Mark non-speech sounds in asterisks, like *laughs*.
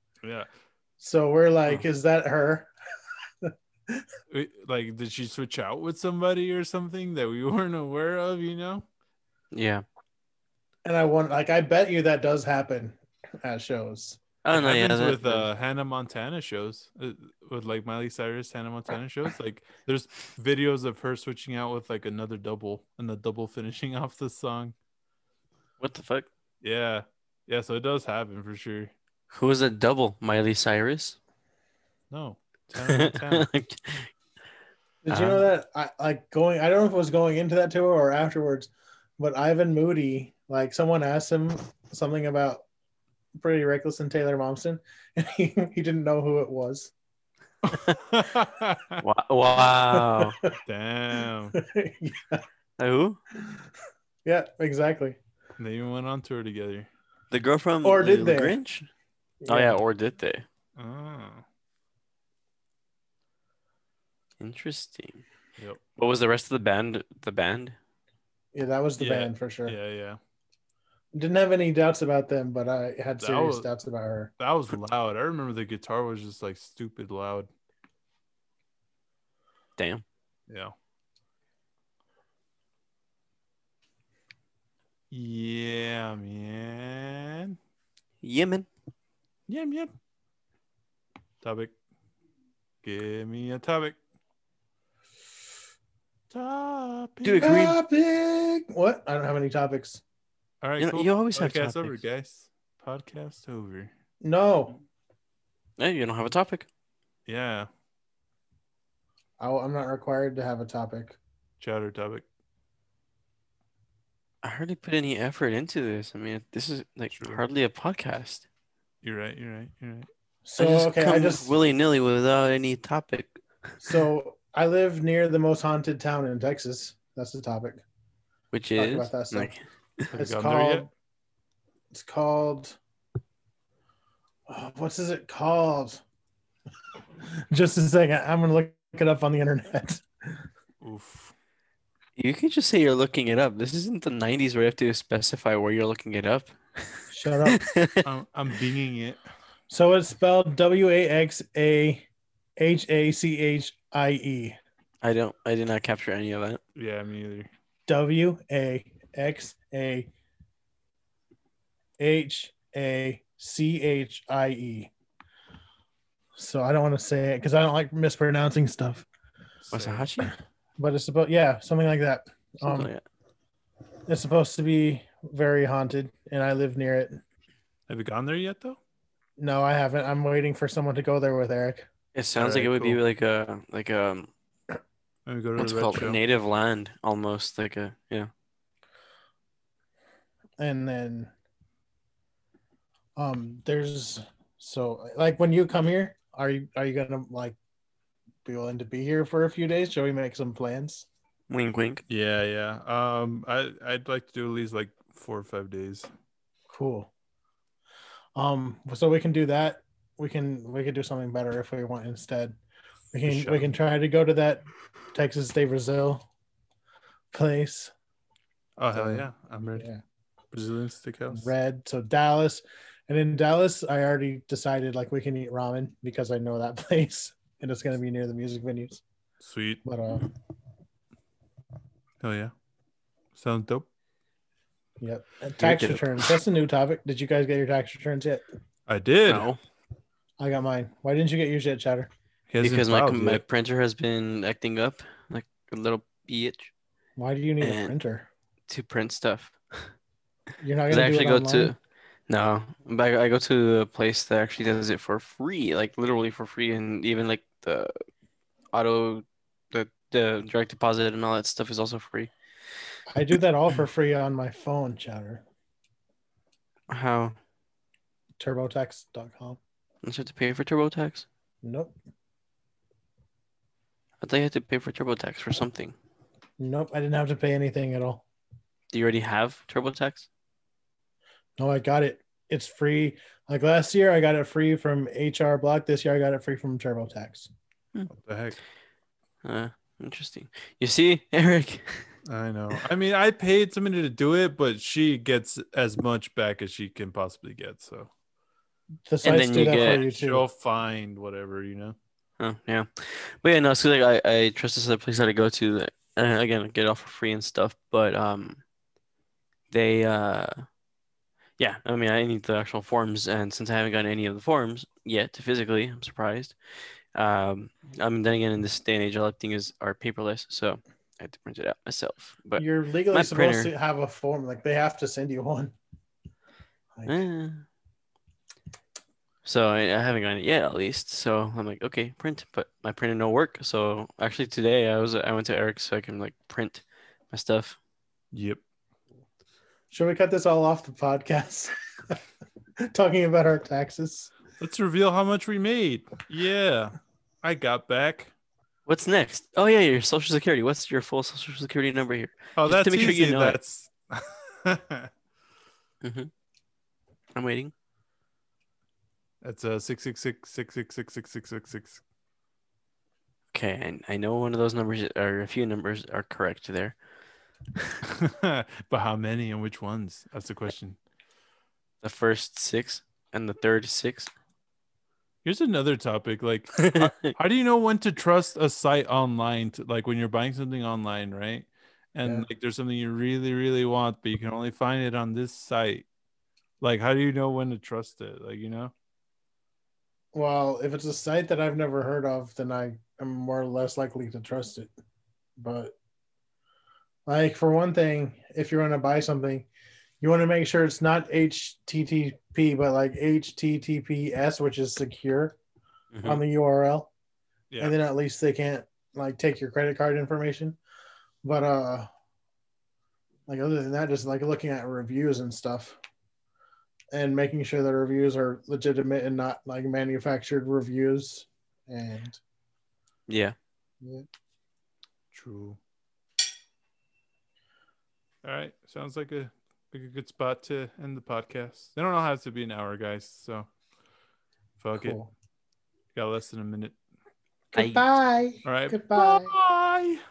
yeah. So we're like, is that her? It- Like, did she switch out with somebody or something that we *laughs* weren't aware of? You know, Yeah. And I want like I bet you that does happen at shows. I don't know. It Yeah, happens that- with uh, Hannah Montana shows, uh, with like Miley Cyrus Hannah Montana shows. Like, there's videos of her switching out with like another double and the double *laughs* finishing off the song. what the fuck? Yeah, yeah. So it does happen for sure. Who was that double? Miley Cyrus? No, it's Hannah *laughs* Montana. *laughs* That's Did you know Uh-huh. that I like going? I don't know if it was going into that tour or afterwards, but Ivan Moody, like someone asked him something about Pretty Reckless and Taylor Momsen, *laughs* and he, he didn't know who it was. Wa- *laughs* Oh. Wow. Damn, Who? *laughs* yeah, exactly. they even went on tour together. The girl from Or did the they? Grinch? Oh yeah, or did they? Oh, Interesting. yep. What was the rest of the band? The band? yeah, that was the Yeah, band for sure. Yeah, yeah. Didn't have any doubts about them, but I had That serious was- doubts about her. That was loud. I remember the guitar was just like stupid loud. Damn. Yeah. Yeah, man. Yemen. Yep, yep. Topic. Give me a topic. Topic. Dude, can we- Topic. What? I don't have any topics. All right, You know, cool. you always have Podcast over, topics. guys. Podcast over. No, Hey, you don't have a topic. Yeah, I, I'm not required to have a topic. chowder topic. I hardly put any effort into this. I mean, this is like True. hardly a podcast. You're right. You're right. You're right. So I just okay, come I just willy nilly without any topic. so I live near the most haunted town in Texas. That's the topic. Which Talk is about that stuff. like, *laughs* Have you It's gotten there yet? called. It's called. oh, what is it called? *laughs* just a second. I'm gonna look it up on the internet. *laughs* Oof. you can just say you're looking it up. This isn't the '90s where you have to specify where you're looking *laughs* it up. Shut up. I'm, I'm dinging it. So it's spelled W A X A H A C H I E. I don't. I did not capture any of that. Yeah, me either. W A X A H A C H I E. So I don't want to say it because I don't like mispronouncing stuff. Same. Um, Wasahashi? But it's about yeah, something like that. Something Um, like that. it's supposed to be very haunted, and I live near it. Have you gone there yet, though? No, I haven't. I'm waiting for someone to go there with Eric. It sounds like Alright, it would be cool. like a like um, a Let me go to what's the it red called show. native land almost like a yeah. and then um there's so like when you come here are you are you gonna like be willing to be here for a few days shall we make some plans Wink wink. Yeah, yeah. Um, I I'd like to do at least like four or five days. cool um so we can do that we can we can do something better if we want instead we can sure. we can try to go to that texas day brazil place Oh hell Um, yeah! I'm ready. yeah Brazilian steakhouse. red so dallas and in dallas i already decided like we can eat ramen because i know that *laughs* place and it's going to be near the music venues Sweet. But uh, Hell yeah. Sounds dope. yep. And Uh, tax did it. returns. That's a new topic. Did you guys get your tax returns yet? I did. No, I got mine. Why didn't you get yours yet, Chatter? He hasn't because my filed my yet. printer has been acting up like a little bitch Why do you need a Eh. printer? to print stuff. You're not 'Cause gonna I actually do go it online? to no, but I, I go to a place that actually does it for free, like literally for free, and even like the auto, the the direct deposit and all that stuff is also free. I do that all for free on my phone, Chatter. How TurboTax.com. don't you have to pay for TurboTax? Nope. I thought you had to pay for TurboTax for something. Nope. I didn't have to pay anything at all. Do you already have TurboTax? No, I got it. It's free Like last year, I got it free from HR Block. This year, I got it free from TurboTax. What the heck? Uh, interesting. You see, *laughs* Eric. I know. I mean, I paid somebody to do it, but she gets as much back as she can possibly get. So The sites then do you that get- for you too. she'll find whatever, you know. Oh yeah, but yeah, no. So like, I I trust this other place that I go to that and again I get it all for free and stuff. But um, they uh, yeah. I mean, I need the actual forms, and since I haven't gotten any of the forms yet physically, I'm surprised. Um, I mean, then again, in this day and age, all everything is are paperless, so I had to print it out myself. But You're legally my supposed printer- to have a form. Like they have to send you one. Like, Eh. So I, I haven't gotten it yet, at least. So I'm like, okay, print, but my printer no work. So actually today I was I went to Eric's so I can like print my stuff. Yep. Should we cut this all off the podcast? *laughs* Talking about our taxes. Let's reveal how much we made. Yeah. I got back. What's next? Oh yeah, your social security. What's your full social security number here? Oh, Just that's to make sure you easy. know it. that's *laughs* *laughs* I'm waiting. that's a six six six six six six six six six *laughs* six. Okay, and I know one of those numbers or a few numbers are correct there. but how many and which ones? That's the question. The first six and the third six. *laughs* Here's another topic. Like, yeah, how do you know when to trust a site online? To, like when you're buying something online, right? And Yeah. like there's something you really, really want, but you can only find it on this site. Like, how do you know when to trust it? Like, you know, Well, if it's a site that I've never heard of, then I am more or less likely to trust it. But like for one thing, if you're going to buy something, you want to make sure it's not HTTP, but like HTTPS, which is secure on the URL. yeah, and then at least they can't like take your credit card information. But uh, like other than that, just like looking at reviews and stuff, and making sure that reviews are legitimate and not like manufactured reviews. And yeah. yeah. true. All right, sounds like a like a good spot to end the podcast. They don't all have to be an hour, guys. So, fuck it. cool. Got less than a minute. I- Goodbye. All right. Goodbye. Bye.